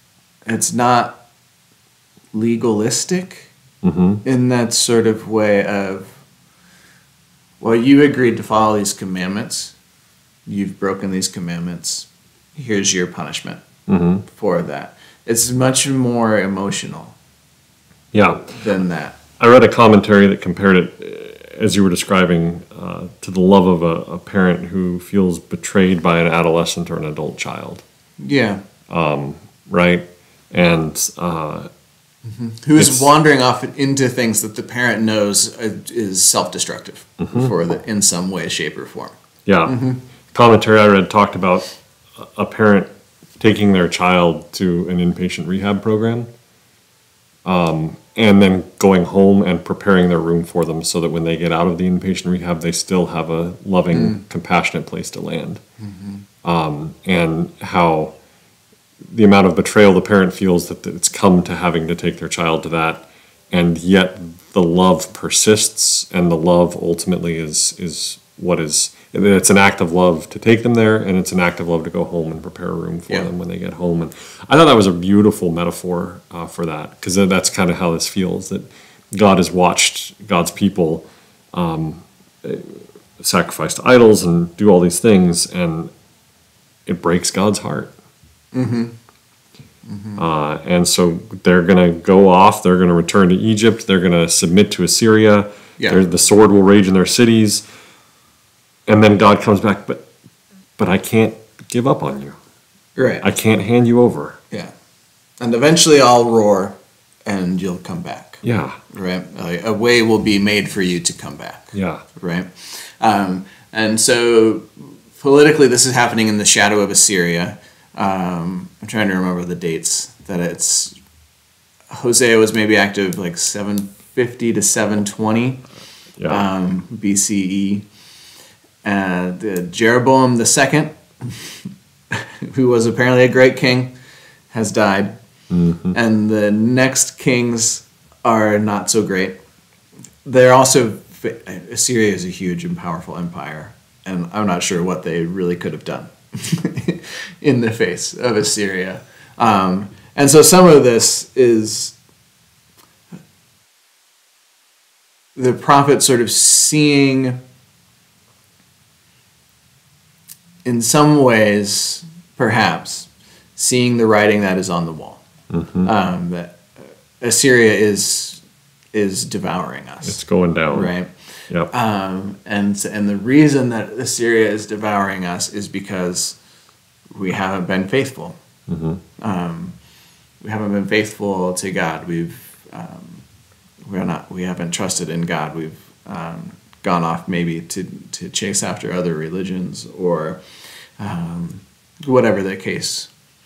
it's not legalistic hmm in that sort of way of well you agreed to follow these commandments. You've broken these commandments. Here's your punishment hmm for that. It's much more emotional Yeah. than that. I read a commentary that compared it, uh, as you were describing, uh, to the love of a, a parent who feels betrayed by an adolescent or an adult child, yeah. Right? And uh, who's wandering off into things that the parent knows uh, is self-destructive Mm-hmm. for the in some way shape or form. Yeah, commentary I read talked about a- parent taking their child to an inpatient rehab program, um, and then going home and preparing their room for them so that when they get out of the inpatient rehab, they still have a loving, compassionate place to land. Um, and how the amount of betrayal the parent feels that it's come to having to take their child to that, and yet the love persists, and the love ultimately is is what is. It's an act of love to take them there, and it's an act of love to go home and prepare a room for Yeah. them when they get home. And I thought that was a beautiful metaphor uh, for that, because that's kind of how this feels. That God has watched God's people um, sacrifice to idols and do all these things, and it breaks God's heart. Uh, and so they're going to go off. They're going to return to Egypt. They're going to submit to Assyria. Yeah. The sword will rage in their cities. And then God comes back, but but I can't give up on you. Right. I can't hand you over. yeah. And eventually I'll roar and you'll come back. Yeah, Right. A way will be made for you to come back. yeah, Right. Um, and so politically, this is happening in the shadow of Assyria. Um, I'm trying to remember the dates that it's. Hosea was maybe active like 750 to 720 yeah, um, BCE. And uh, Jeroboam II, who was apparently a great king, has died. And the next kings are not so great. They're also, Assyria is a huge and powerful empire. And I'm not sure what they really could have done in the face of Assyria. Um, and so some of this is the prophet sort of seeing in some ways perhaps seeing the writing that is on the wall um, that assyria is is devouring us it's going down. right Yep. um, and and the reason that Assyria is devouring us is because we haven't been faithful. Um, we haven't been faithful to God. We've um, we're not we haven't trusted in God. We've um, gone off maybe to to chase after other religions or um, whatever the case